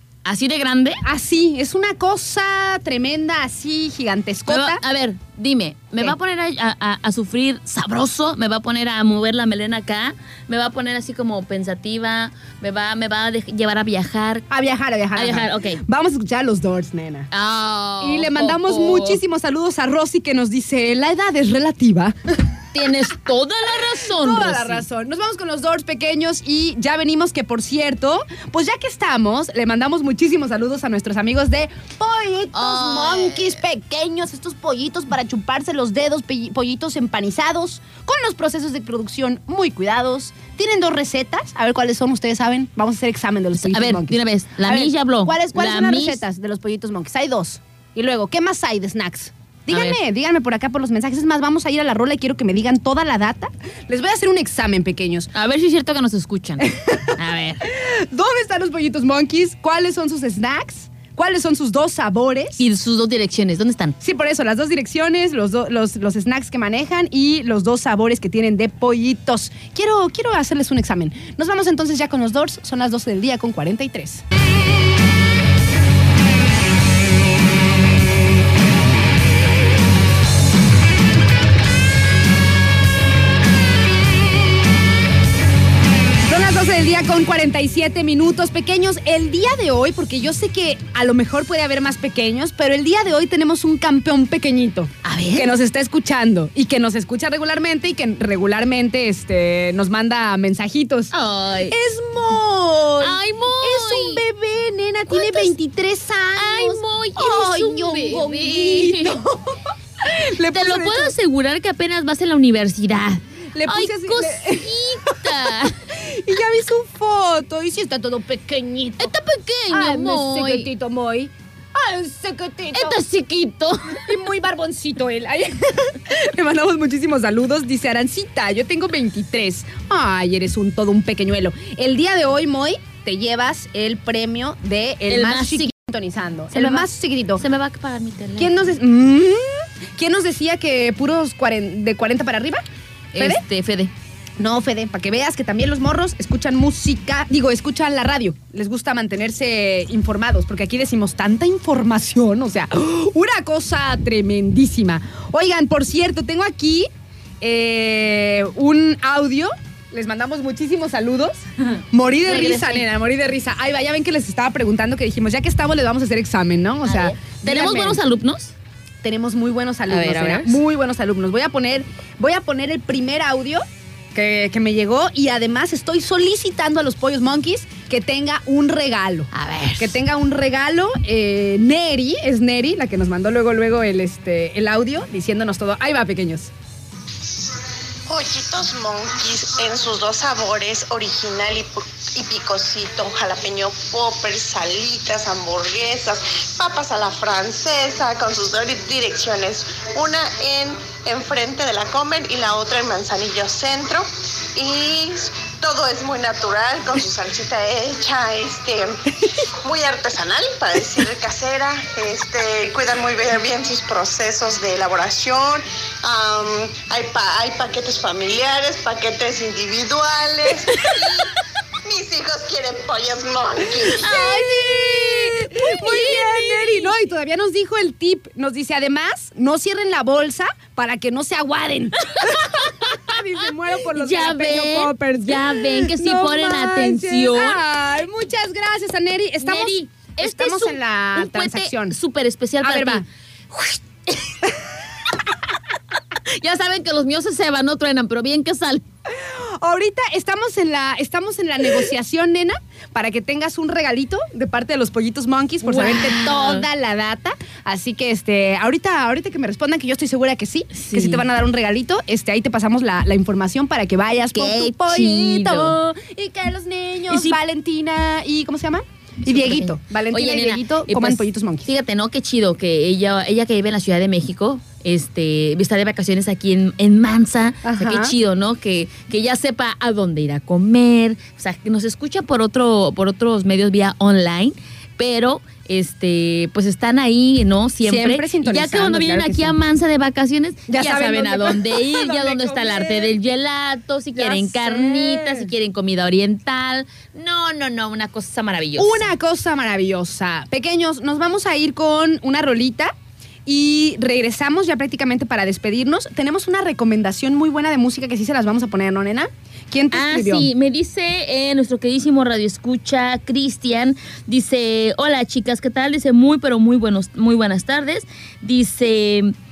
¿Así de grande? Así, es una cosa tremenda, así gigantescota. a ver, dime, ¿me ¿Qué? va a poner a, a- a sufrir sabroso? ¿Me va a poner a mover la melena acá? ¿Me va a poner así como pensativa? ¿Me va, me va a llevar a viajar? A viajar, a viajar. A viajar, ok. Vamos a escuchar a los Doors, nena. Oh, y le mandamos oh, oh. muchísimos saludos a Rosy que nos dice, la edad es relativa. Tienes toda la razón, Toda la razón. Nos vamos con los Doors pequeños y ya venimos que, por cierto, pues ya que estamos, le mandamos muchísimos saludos a nuestros amigos de Pollitos Ay. Monkeys pequeños, estos pollitos para chuparse los dedos, pollitos empanizados, con los procesos de producción muy cuidados. Tienen dos recetas, a ver cuáles son, ustedes saben. Vamos a hacer examen de los pollitos A ver, monkeys. de una vez, la A Miss ya habló. ¿Cuáles, cuáles La son las recetas de los pollitos monkeys? Hay dos. Y luego, ¿qué más hay de snacks? Díganme, díganme por acá por los mensajes. Es más, vamos a ir a la rola y quiero que me digan toda la data. Les voy a hacer un examen, pequeños. A ver si es cierto que nos escuchan. A ver. ¿Dónde están los pollitos monkeys? ¿Cuáles son sus snacks? ¿Cuáles son sus dos sabores? Y sus dos direcciones, ¿dónde están? Sí, por eso, las dos direcciones, los, do- los, los snacks que manejan y los dos sabores que tienen de pollitos. Quiero, quiero hacerles un examen. Nos vamos entonces ya con los Doors. Son las 12 del día con 43. Con 43. 47 minutos. Pequeños, el día de hoy, porque yo sé que a lo mejor puede haber más pequeños, pero el día de hoy tenemos un campeón pequeñito. A ver. Que nos está escuchando y que nos escucha regularmente y que regularmente este, nos manda mensajitos. Ay. Es Moy. Ay, Moy. Es un bebé, nena. Tiene ¿Cuántos? 23 años. Ay, Moy, Ay, un yo, bebé. Le Te lo puedo asegurar que apenas vas en la universidad. Le Ay, puse así- cosita. Y ya vi su foto. Y sí está todo pequeñito. Está pequeño, Ay, mi Moy. secretito, Moy. Ay, secretito. Está chiquito. Y muy barboncito él. Ay. Le mandamos muchísimos saludos. Dice Arancita, yo tengo 23. Ay, eres un todo un pequeñuelo. El día de hoy, Moy, te llevas el premio de el, El más, más chiquito sintonizando. Se el va- más chiquitito. Se me va a apagar mi teléfono. ¿Quién nos, de- Mm. ¿Quién nos decía que puros de 40 para arriba? ¿Fede? Este, Fede. No, Fede, para que veas que también los morros escuchan música, digo, escuchan la radio. Les gusta mantenerse informados, porque aquí decimos tanta información, o sea, una cosa tremendísima. Oigan, por cierto, tengo aquí eh, un audio. Les mandamos muchísimos saludos. Morí de risa, nena, morí de risa. Ay, va, ya ven que les estaba preguntando que dijimos, ya que estamos, les vamos a hacer examen, ¿no? O sea, ¿tenemos díganme. buenos alumnos? tenemos muy buenos alumnos, ver, a ver. muy buenos alumnos. Voy a poner, voy a poner el primer audio que, que me llegó y además estoy solicitando a los Pollos Monkeys que tenga un regalo. A ver. Que tenga un regalo. eh, Neri, es Neri, la que nos mandó luego, luego el, este, el audio diciéndonos todo. Ahí va, pequeños. Pollitos Monkeys en sus dos sabores, original y, y jalapeño popper, salitas, hamburguesas, papas a la francesa, con sus dos direcciones, una en enfrente de la Comer y la otra en Manzanillo Centro. Y todo es muy natural, con su salsita hecha, este, muy artesanal, para decir casera. Este, cuidan muy bien, sus procesos de elaboración. Hay, pa- hay paquetes familiares, paquetes individuales. y mis hijos quieren pollos monkeys. ¡Ay! Muy bien, Neri. No, y todavía nos dijo el tip. Nos dice, además, no cierren la bolsa para que no se aguaden. dice, muero por los Ya ven, poppers. ya ven que sí ponen manches. atención. Ay, muchas gracias a Neri. Estamos, Neri, este estamos es un- en la un transacción. súper especial A para ver, ti. ya saben que los míos se ceban, no truenan, pero bien que sal. Ahorita estamos en la estamos en la negociación, nena, para que tengas un regalito de parte de los pollitos monkeys por Wow. saberte toda la data. Así que este, ahorita, ahorita que me respondan, que yo estoy segura que sí, Sí. que sí te van a dar un regalito, este, ahí te pasamos la, la información para que vayas por Qué tu pollito. chido. Y que los niños, Y si- Valentina y ¿cómo se llama? Y Dieguito. Valentina y Dieguito coman pues, pollitos monkeys. Fíjate, ¿no? Qué chido que ella, ella que vive en la Ciudad de México, este, está de vacaciones aquí en, en Mansa. O sea, Ajá. qué chido, ¿no? Que, que ya sepa a dónde ir a comer. O sea, que nos escucha por otro, por otros medios vía online, pero este, pues están ahí, ¿no? Siempre. Siempre Y ya que cuando vienen claro aquí sí. a Mansa de vacaciones, Ya ya, saben a dónde- ir, dónde ya dónde está el arte del gelato, si Ya quieren sé. carnitas, si quieren comida oriental. No, no, no, una cosa maravillosa. Una cosa maravillosa. Pequeños, nos vamos a ir con una rolita y regresamos ya prácticamente para despedirnos. Tenemos una recomendación muy buena de música que sí se las vamos a poner, ¿no, nena? ¿Quién te Ah, escribió? sí, me dice eh, nuestro queridísimo Radio Escucha, Cristian, dice, hola chicas, ¿qué tal? Dice, muy, pero muy, buenos, muy buenas tardes. Dice,